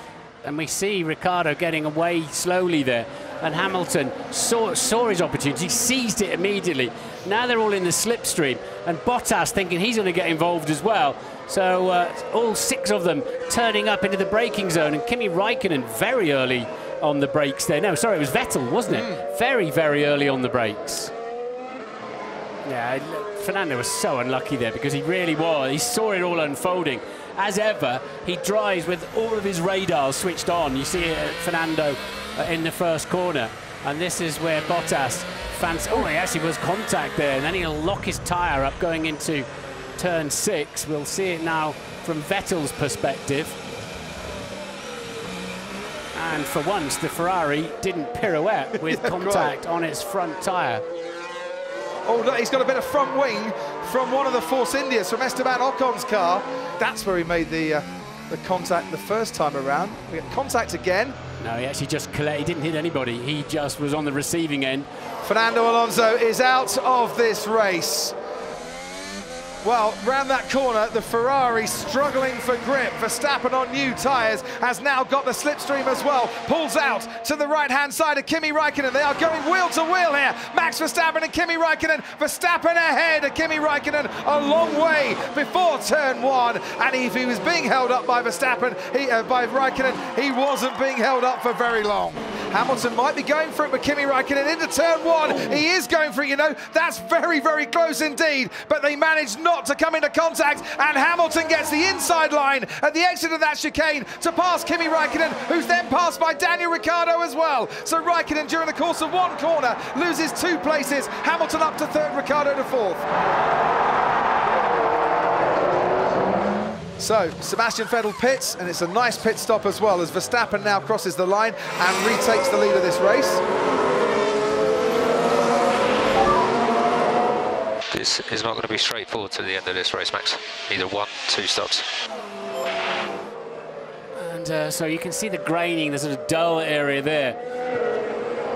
And we see Ricciardo getting away slowly there. And Hamilton saw, saw his opportunity, seized it immediately. Now they're all in the slipstream. And Bottas thinking he's going to get involved as well. So uh, all six of them turning up into the braking zone. And Kimi Raikkonen very early on the brakes there. No, sorry, it was Vettel, wasn't it? Mm. Very, very early on the brakes. Yeah, Fernando was so unlucky there because he really was. He saw it all unfolding. As ever, he drives with all of his radars switched on. You see it, Fernando uh, in the first corner. And this is where Bottas fancy. Oh, he actually was contact there. And then he'll lock his tyre up going into turn six. We'll see it now from Vettel's perspective. And for once, the Ferrari didn't pirouette with contact on its front tyre. Oh, look, he's got a bit of front wing from one of the Force Indias, from Esteban Ocon's car. That's where he made the uh, the contact the first time around. We get contact again. No, he actually just collect, he didn't hit anybody. He just was on the receiving end. Fernando Alonso is out of this race. Well, round that corner, the Ferrari struggling for grip. Verstappen on new tyres has now got the slipstream as well. Pulls out to the right-hand side of Kimi Raikkonen. They are going wheel to wheel here. Max Verstappen and Kimi Raikkonen. Verstappen ahead of Kimi Raikkonen a long way before turn one. And if he was being held up by Verstappen, he, uh, by Raikkonen, he wasn't being held up for very long. Hamilton might be going for it with Kimi Raikkonen into turn one. Oh. He is going for it, you know. That's very, very close indeed. But they managed not to come into contact, and Hamilton gets the inside line at the exit of that chicane to pass Kimi Raikkonen, who's then passed by Daniel Ricciardo as well. So Raikkonen, during the course of one corner, loses two places. Hamilton up to third, Ricciardo to fourth. So, Sebastian Vettel pits, and it's a nice pit stop as well, as Verstappen now crosses the line and retakes the lead of this race. This is not going to be straightforward to the end of this race, Max. Either one, two stops. And uh, so you can see the graining, the sort of dull area there.